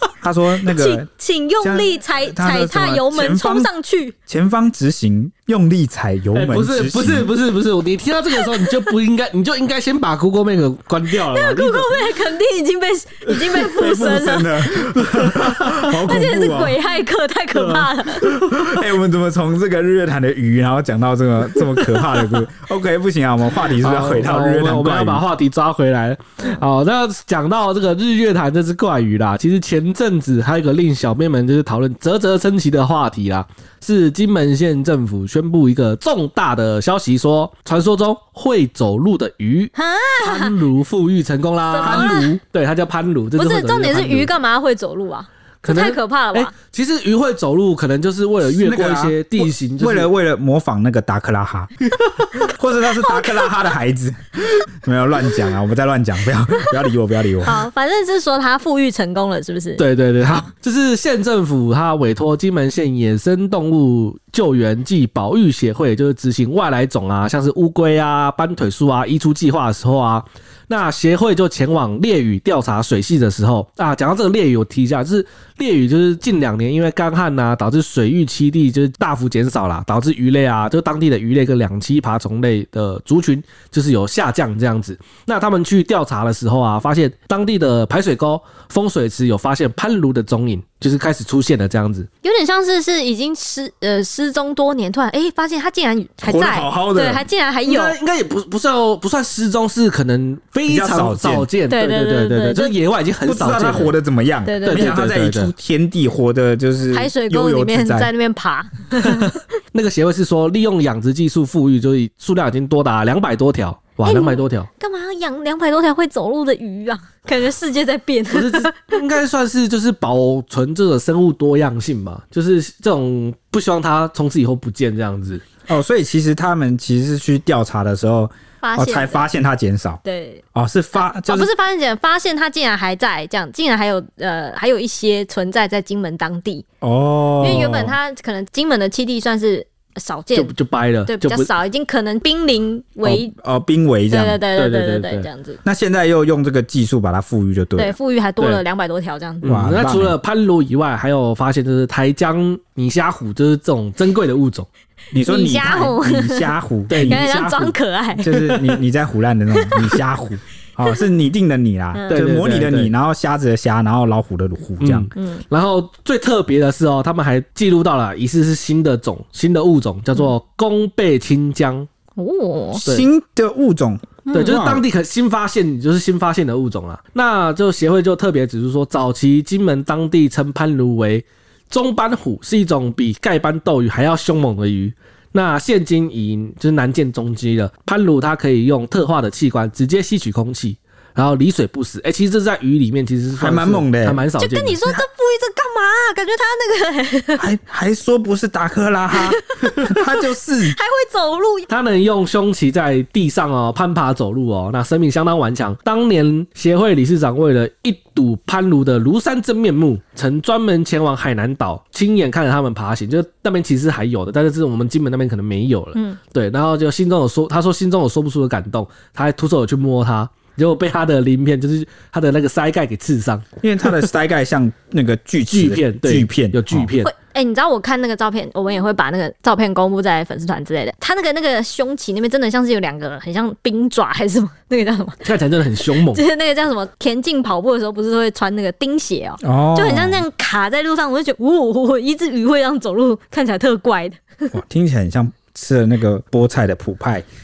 他说那个请请用力踩他踩的什踏么油门前方冲上去，前方直行，用力踩油哎门不直行是不是不是不是，你听到这个的时候，你就不应该，你就应该先把 Google Map 关 掉了嘛。你怎么后面肯定已经被已经被附身了 真。的， 好恐怖、哦！而且是鬼骇客，太可怕了！ 哎、我们怎么从这个日月潭的鱼，然后讲到这个这么可怕的 故事？OK，不行啊，我们话题是不是要回到好日月我们潭我们怪要鱼把？话题抓回来。好，那讲到这个日月潭这只怪鱼啦，其实前阵子还有一个令小编们就是讨论啧啧称奇的话题啦，是金门县政府宣布一个重大的消息说，传说中会走路的 鱼啊攀鲈富育成功啦。什么啊攀鲈，对，它叫攀鲈。这不只会是，走路的重点是攀鲈鱼干嘛会走路啊？可这能太可怕了哎、吧！其实鱼会走路，可能就是为了越那过个一啊些地形，就是为了为了模仿那个达克拉 哈，或者他是达克拉哈的孩 子，没有乱讲啊！我们在乱讲，不要不要理我，不要理我。好，反正是说他富裕成功了，是不是？对对对，好， 就是县政府它委托金门县野生动物救援暨保育协会，就是执行外来种啊，像是乌龟啊、斑腿树啊移出计划的时候啊，那协会就前往烈屿调查水系的时候啊，讲到这个烈屿，我提一下，就是烈屿就是近两年因为干旱呐、啊导致水域栖地就是大幅减少啦，导致鱼类啊，就当地的鱼类跟两栖爬虫类的族群就是有下降这样子。那他们去调查的时候啊，发现当地的排水沟、风水池有发现攀鲈的踪影，就是开始出现了这样子。有点像是是已经失呃失踪多年，突然哎、发现他竟然还活得在，好好的对，还竟然还应哎有，该应该也不不算哦不算失踪，是可能非比较常少见少见。对对对对对对就是野外已经很不知少道见他了。活得怎么样，对对对没想到他在一处天地活的，就是海水沟悠里游面自在在。那边爬，那个协会是说，利用养殖技术富裕，就是数量已经多达两百多条，哇，哎两百 多条。干嘛要养两百多条会走路的鱼啊？ 感觉世界在变。不是，这应该算是就是保存这个生物多样性吧，就是这种不希望它从此以后不见这样子。哦，所以其实他们其实是去调查的时候， 发哦，现才发现它减少。对，哦，是发就哦，是不是发现简，发现他竟然还在，这样竟然还有呃，还有一些存在在金门当地，哦，因为原本他可能金门的栖地算是少就见，就掰了，对，比就较不少，已经可能濒临为，哦哦濒危这对样。对对对对对对对对，对这样子，那现在又用这个技术把它富裕就对对，了。富裕还多对了两百多条这样子。哇嗯，很那棒除欸了攀鲈以外，还有发现就是台江泥虾虎，就是这种珍贵的物种。你说你你虾太虎你 虾虎，对哎你感觉像虾虎装可爱， 就是你你在胡乱的那种你 虾虎。哦，是拟定的你啦，嗯就是模拟的对对对你，对然后虾子的虾，然后老虎的虎这样。嗯，然后最特别的是哦，他们还记录到了疑似是新的种、新的物种，叫做弓背青江。哦，对新的物种嗯对，就是哇当地可新发现，就是新发现的物种啦。那就协会就特别指出说，早期金门当地称攀鲈为中斑虎，是一种比盖斑斗鱼还要凶猛的鱼。那现今已就是难见踪迹了。攀鲈它可以用特化的器官直接吸取空气，然后离水不死。哎、其实这在鱼里面其实算还蛮是猛的欸还蛮少就见的。跟你说这富裕这干嘛啊、感觉他那个 还还还说不是达克拉哈， 他就是会走路，它能用胸鳍在地上哦攀爬走路哦，那生命相当顽强。当年协会理事长为了一睹攀鲈的庐山真面目，曾专门前往海南岛，亲眼看着他们爬行。就那边其实还有的，但是这是我们金门那边可能没有了。嗯，对，然后就心中有说，他说心中有说不出的感动，他还徒手去摸它。结果被它的鳞片，就是它的那个鳃盖给刺伤，因为他的鳃盖像那个锯齿锯片，对锯片有锯哦片会，，哎、你知道我看那个照片，我们也会把那个照片公布在粉丝团之类的。他那个那个胸鳍那边真的像是有两个很像冰爪还是什么，那个叫什么？哦看起来真的很凶猛就。是那个叫什么？田径跑步的时候不是会穿那个钉鞋哦、哦，就很像这样卡在路上，我就觉得，呜、一只鱼会这样走路，看起来特怪的。哇，听起来很像吃了那个菠菜的普派